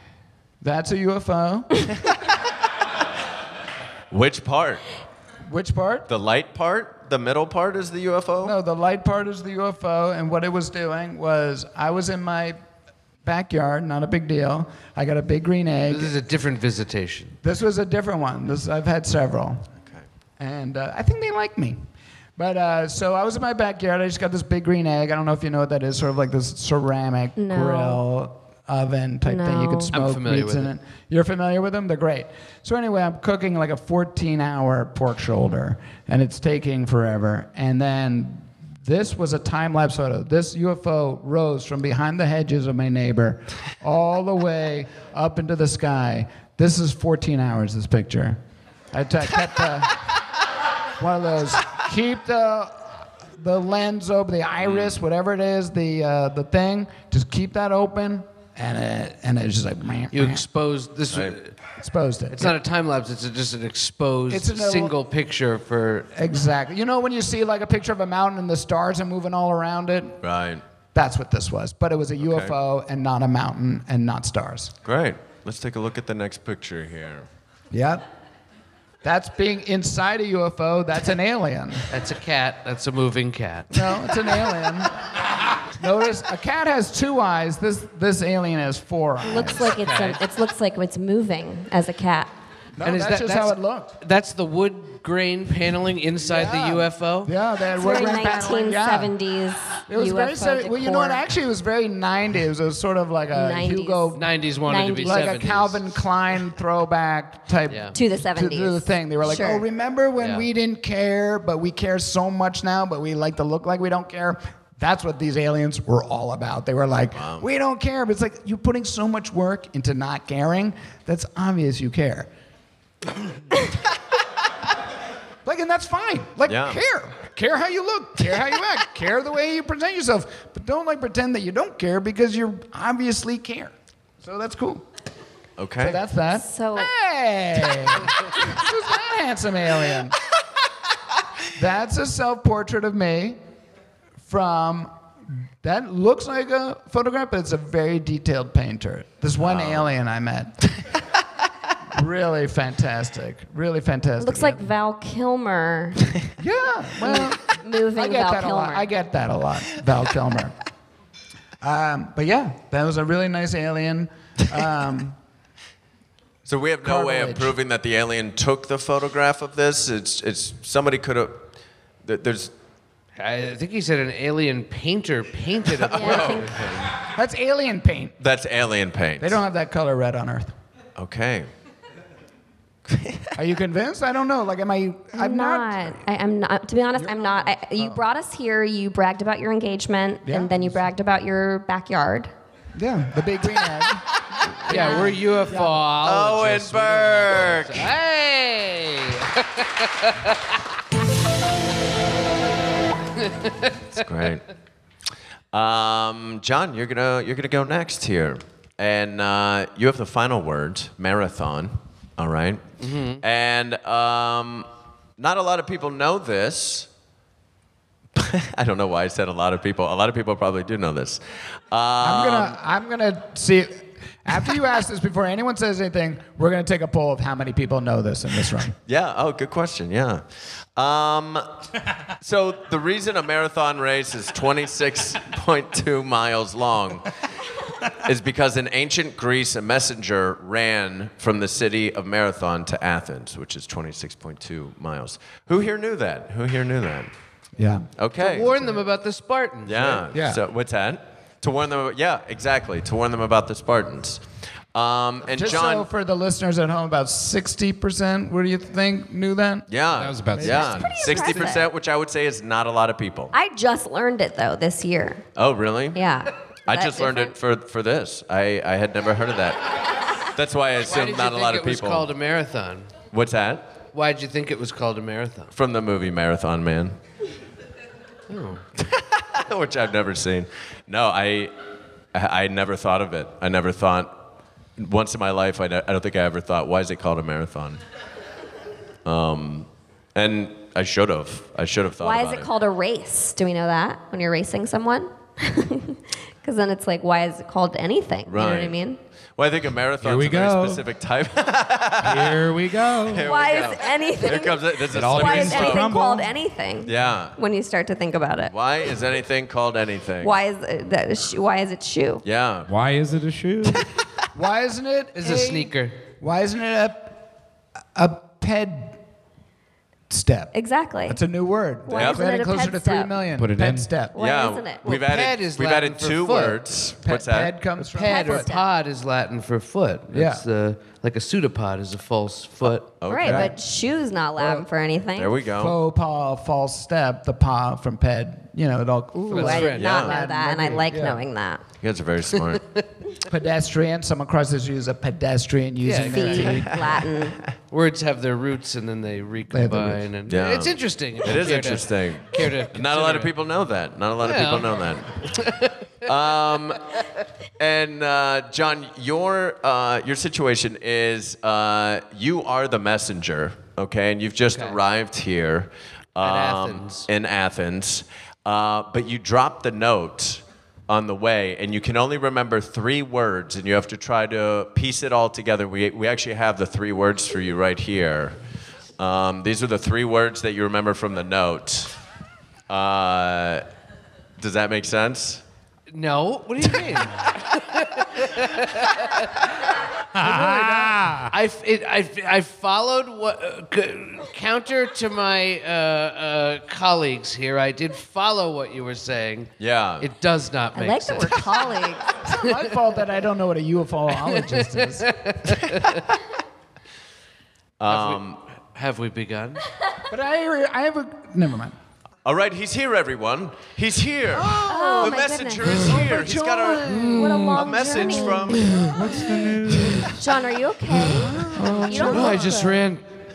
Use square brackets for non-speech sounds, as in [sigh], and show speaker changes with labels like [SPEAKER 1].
[SPEAKER 1] that's a UFO.
[SPEAKER 2] Which part?
[SPEAKER 1] Which part?
[SPEAKER 2] The light part? The middle part is the UFO?
[SPEAKER 1] No, the light part is the UFO, and what it was doing was I was in my backyard, not a big deal. I got a big green egg.
[SPEAKER 3] This is a different visitation.
[SPEAKER 1] This was a different one. This I've had several. Okay. And uh, I think they like me. But uh, so I was in my backyard. I just got this big green egg. I don't know if you know what that is. Sort of like this ceramic
[SPEAKER 4] No.
[SPEAKER 1] grill oven type thing. You
[SPEAKER 4] No. I'm
[SPEAKER 1] could smoke
[SPEAKER 3] familiar
[SPEAKER 1] meats
[SPEAKER 3] with
[SPEAKER 1] in
[SPEAKER 3] it.
[SPEAKER 1] it. You're familiar with them? They're great. So anyway, I'm cooking like a 14-hour pork shoulder, and it's taking forever. And then this was a time-lapse photo. This UFO rose from behind the hedges of my neighbor, all the way up into the sky. This is 14 hours. This picture. I t- kept uh, one of those. Keep the the lens open, the
[SPEAKER 3] Mm.
[SPEAKER 1] iris, whatever it is, the uh, the thing. Just keep that open, and it and it's just like meh,
[SPEAKER 3] You
[SPEAKER 1] meh.
[SPEAKER 3] exposed this.
[SPEAKER 1] exposed it.
[SPEAKER 3] It's not a time lapse. It's a, just an exposed
[SPEAKER 1] It's an-
[SPEAKER 3] single picture for.
[SPEAKER 1] exactly. You know when you see like a picture of a mountain and the stars are moving all around it.
[SPEAKER 2] Right.
[SPEAKER 1] That's what this was, but it was a UFO and not a mountain and not stars.
[SPEAKER 2] Great. Let's take a look at the next picture here.
[SPEAKER 1] Yep. That's being inside a UFO. That's an alien.
[SPEAKER 3] That's a cat. That's a moving cat.
[SPEAKER 1] No, it's an alien. Notice a cat has two eyes. This this alien has four eyes.
[SPEAKER 4] Looks like it's um, it looks like it's moving as a cat.
[SPEAKER 1] no,
[SPEAKER 3] And is
[SPEAKER 1] that's
[SPEAKER 3] that-
[SPEAKER 1] just
[SPEAKER 3] that's-
[SPEAKER 1] how it looked.
[SPEAKER 3] That's the wood grain paneling inside
[SPEAKER 1] Yeah.
[SPEAKER 3] the UFO.
[SPEAKER 1] Yeah, they had
[SPEAKER 4] It's
[SPEAKER 1] wood
[SPEAKER 4] very
[SPEAKER 1] grain paneling, yeah.
[SPEAKER 4] 1970s
[SPEAKER 1] It was
[SPEAKER 4] UFO
[SPEAKER 1] very seventy- well, you know what?
[SPEAKER 4] decor.
[SPEAKER 1] Actually, it was very '90s. It was sort of like a
[SPEAKER 4] 90s.
[SPEAKER 1] Hugo,
[SPEAKER 3] 90s wanted to be
[SPEAKER 4] 90s.
[SPEAKER 1] like
[SPEAKER 3] 70s.
[SPEAKER 1] a Calvin Klein throwback type.
[SPEAKER 3] Yeah.
[SPEAKER 4] to the
[SPEAKER 1] To,
[SPEAKER 4] 70s.
[SPEAKER 1] to the thing, they were like,
[SPEAKER 4] Sure.
[SPEAKER 1] "Oh, remember when
[SPEAKER 3] Yeah.
[SPEAKER 1] we didn't care, but we care so much now, but we like to look like we don't care." That's what these aliens were all about. They were like, "We don't care," but it's like you're putting so much work into not caring. That's obvious you
[SPEAKER 3] [laughs]
[SPEAKER 1] care. Like, and that's fine. Like,
[SPEAKER 2] Yeah.
[SPEAKER 1] care. Care how you look. Care how you act. care the way you present yourself. But don't, like, pretend that you don't care because you obviously care. So that's cool.
[SPEAKER 2] Okay.
[SPEAKER 1] So that's that.
[SPEAKER 4] So-
[SPEAKER 1] Hey! [laughs] Who's that handsome alien? That's a self portrait of me from. That looks like a photograph, but it's a very detailed painter. This one alien I
[SPEAKER 4] [laughs]
[SPEAKER 1] met. really fantastic. Really fantastic.
[SPEAKER 4] looks like
[SPEAKER 1] [laughs]
[SPEAKER 4] Val Kilmer
[SPEAKER 1] Yeah.
[SPEAKER 4] [laughs]
[SPEAKER 1] Well,
[SPEAKER 4] moving
[SPEAKER 1] I get
[SPEAKER 4] Val
[SPEAKER 1] that a
[SPEAKER 4] Kilmer.
[SPEAKER 1] lot. I get that a lot,
[SPEAKER 4] [laughs]
[SPEAKER 1] Val Kilmer. um, but yeah, that was a really nice alien. Um,
[SPEAKER 2] So we have no way of
[SPEAKER 1] Cartilage.
[SPEAKER 2] proving that the alien took the photograph of this. It's it's somebody could have. th- There's
[SPEAKER 3] I think he said an alien painter painted a
[SPEAKER 4] Yeah, I
[SPEAKER 3] photo.
[SPEAKER 4] think-
[SPEAKER 1] that's alien paint.
[SPEAKER 2] that's alien paint.
[SPEAKER 1] They don't have that color red on Earth.
[SPEAKER 2] Okay.
[SPEAKER 1] Are you convinced? I don't know. Like, am I?
[SPEAKER 4] I'm not. I, I'm not. To be honest, I'm not. I, you brought us here. You bragged about your engagement,
[SPEAKER 1] Oh. Yeah.
[SPEAKER 4] and then you bragged about your backyard.
[SPEAKER 1] Yeah, the big green
[SPEAKER 4] [laughs]
[SPEAKER 1] egg.
[SPEAKER 3] Yeah, we're UFO.
[SPEAKER 2] Owen Burke.
[SPEAKER 3] Hey!
[SPEAKER 2] That's great. Um, John, you're gonna you're gonna go next here, and uh, you have the final word. Marathon, all right? And um, not a lot of people know this. [laughs] I don't know why I said a lot of people. A lot of people probably do know this. Uh,
[SPEAKER 1] I'm
[SPEAKER 2] Um,
[SPEAKER 1] gonna. I'm gonna see. After you ask this, before anyone says anything, we're gonna take a poll of how many people know this in this room.
[SPEAKER 2] Yeah. Oh, good question. Yeah. Um, so the reason a marathon race is 26.2 miles long is because in ancient Greece, a messenger ran from the city of Marathon to Athens, which is 26.2 miles. Who here knew that? Who here knew that?
[SPEAKER 1] Yeah.
[SPEAKER 2] Okay.
[SPEAKER 3] Warn them about the Spartans.
[SPEAKER 2] Yeah.
[SPEAKER 1] Yeah.
[SPEAKER 2] So what's that? To warn them. Yeah, exactly. To warn them about the Spartans. Um, and
[SPEAKER 1] Just
[SPEAKER 2] John.
[SPEAKER 1] so for the listeners at home, about 60%, what do you think, knew that?
[SPEAKER 2] yeah.
[SPEAKER 5] That was about
[SPEAKER 2] Yeah.
[SPEAKER 4] That's pretty
[SPEAKER 2] 60%, which I would say is not a lot of people.
[SPEAKER 4] I just learned it though this year.
[SPEAKER 2] Oh, really?
[SPEAKER 4] Yeah.
[SPEAKER 2] [laughs] I
[SPEAKER 4] That
[SPEAKER 2] just learned it
[SPEAKER 4] different?
[SPEAKER 2] for, for this. I, I had never heard of that.
[SPEAKER 3] [laughs]
[SPEAKER 2] That's why I
[SPEAKER 3] Why
[SPEAKER 2] assumed
[SPEAKER 3] did
[SPEAKER 2] not
[SPEAKER 3] you
[SPEAKER 2] a
[SPEAKER 3] think
[SPEAKER 2] lot
[SPEAKER 3] it
[SPEAKER 2] of
[SPEAKER 3] was
[SPEAKER 2] people.
[SPEAKER 3] called a marathon?
[SPEAKER 2] What's that?
[SPEAKER 3] Why'd you think it was called a marathon?
[SPEAKER 2] From the movie Marathon Man.
[SPEAKER 3] Oh.
[SPEAKER 2] [laughs] Which I've never seen. No, I, I I never thought of it. I never thought. Once in my life, I, don't- I don't think I ever thought, why is it called a marathon? Um, and I should have. I should have thought
[SPEAKER 4] Why
[SPEAKER 2] about
[SPEAKER 4] is it called a race? Do we know that when you're racing someone? [laughs] Because then it's like, why is it called anything? You know what I
[SPEAKER 2] Right.
[SPEAKER 4] mean?
[SPEAKER 2] Well, I think a marathon's
[SPEAKER 5] Here we
[SPEAKER 2] a very
[SPEAKER 5] go.
[SPEAKER 2] specific type. [laughs]
[SPEAKER 5] Here we go.
[SPEAKER 2] Here we
[SPEAKER 4] why
[SPEAKER 2] go.
[SPEAKER 4] is anything?
[SPEAKER 2] Here comes it. There's a
[SPEAKER 5] It all
[SPEAKER 4] why
[SPEAKER 2] slippery
[SPEAKER 4] is
[SPEAKER 5] begins to
[SPEAKER 2] slope.
[SPEAKER 4] anything
[SPEAKER 5] crumble.
[SPEAKER 4] called anything?
[SPEAKER 2] Yeah.
[SPEAKER 4] When you start to think about it,
[SPEAKER 2] Why is anything called anything?
[SPEAKER 4] why is it that? a shoe- Why is it shoe?
[SPEAKER 2] Yeah.
[SPEAKER 5] Why is it a shoe?
[SPEAKER 1] Why isn't it?
[SPEAKER 3] It's a sneaker.
[SPEAKER 1] Why isn't it a a ped step?
[SPEAKER 4] Exactly.
[SPEAKER 1] That's a new word.
[SPEAKER 4] Why
[SPEAKER 2] Yep.
[SPEAKER 1] We're
[SPEAKER 4] isn't
[SPEAKER 1] adding
[SPEAKER 4] it a
[SPEAKER 1] closer
[SPEAKER 4] ped
[SPEAKER 1] to
[SPEAKER 4] step?
[SPEAKER 1] three million.
[SPEAKER 5] Put it
[SPEAKER 1] ped
[SPEAKER 5] in.
[SPEAKER 1] Step.
[SPEAKER 4] Why
[SPEAKER 2] yeah.
[SPEAKER 4] isn't it?
[SPEAKER 2] We've
[SPEAKER 3] Well, ped
[SPEAKER 2] added
[SPEAKER 3] is
[SPEAKER 2] we've
[SPEAKER 3] Latin
[SPEAKER 2] added
[SPEAKER 3] for
[SPEAKER 2] two
[SPEAKER 3] foot.
[SPEAKER 2] words.
[SPEAKER 1] Ped,
[SPEAKER 2] What's that?
[SPEAKER 1] Ped comes from
[SPEAKER 4] Ped.
[SPEAKER 3] Ped or
[SPEAKER 4] Footstep.
[SPEAKER 3] pod is Latin for foot. It's
[SPEAKER 1] Yeah.
[SPEAKER 3] uh, like a pseudopod is a false foot.
[SPEAKER 4] Right, but shoe's not Latin for anything.
[SPEAKER 2] There we go.
[SPEAKER 1] faux pas, false step. The pa from ped. You know, it all.
[SPEAKER 4] Ooh, I did
[SPEAKER 3] French.
[SPEAKER 4] not
[SPEAKER 2] Yeah.
[SPEAKER 4] know that, and I like
[SPEAKER 1] Yeah.
[SPEAKER 4] knowing that.
[SPEAKER 2] You guys are very smart.
[SPEAKER 3] [laughs]
[SPEAKER 1] pedestrian. Someone crosses you as a pedestrian using their
[SPEAKER 4] Feet,
[SPEAKER 1] feet.
[SPEAKER 4] Latin.
[SPEAKER 1] [laughs]
[SPEAKER 3] Words have their roots and then they recombine, and
[SPEAKER 2] Yeah.
[SPEAKER 3] it's interesting.
[SPEAKER 2] it is interesting.
[SPEAKER 3] care to
[SPEAKER 2] Not a lot of
[SPEAKER 3] consider it.
[SPEAKER 2] people know that. Not a lot of
[SPEAKER 3] Yeah.
[SPEAKER 2] people know that. um, and uh, John, your uh, your situation is uh, you are the messenger, okay, and you've just
[SPEAKER 3] Okay.
[SPEAKER 2] arrived here um,
[SPEAKER 3] Athens.
[SPEAKER 2] In Athens, uh, but you dropped the note on the way, and you can only remember three words, and you have to try to piece it all together. We we actually have the three words for you right here. Um, these are the three words that you remember from the note. Uh, does that make sense?
[SPEAKER 3] No, what do you
[SPEAKER 2] [laughs]
[SPEAKER 3] mean? [laughs] I, f- it, I, f- I followed what uh, c- counter to my uh, uh, colleagues here. I did follow what you were saying.
[SPEAKER 2] Yeah.
[SPEAKER 3] It does not
[SPEAKER 4] I
[SPEAKER 3] make
[SPEAKER 4] like that
[SPEAKER 3] sense.
[SPEAKER 4] we're colleagues.
[SPEAKER 2] [laughs]
[SPEAKER 1] It's
[SPEAKER 3] [laughs]
[SPEAKER 1] not my fault that I don't know what a ufologist is.
[SPEAKER 3] Have we begun?
[SPEAKER 1] But I, re- I have a. Never mind.
[SPEAKER 2] All right, he's here, everyone. He's here.
[SPEAKER 4] Oh,
[SPEAKER 2] the
[SPEAKER 4] my
[SPEAKER 2] messenger
[SPEAKER 4] goodness.
[SPEAKER 2] is here. He's got our,
[SPEAKER 4] What a
[SPEAKER 2] a
[SPEAKER 4] long
[SPEAKER 2] message
[SPEAKER 4] journey.
[SPEAKER 2] from.
[SPEAKER 4] John, are
[SPEAKER 2] [gasps]
[SPEAKER 4] you okay? You don't
[SPEAKER 3] Oh, I
[SPEAKER 4] look
[SPEAKER 3] just
[SPEAKER 4] good.
[SPEAKER 3] ran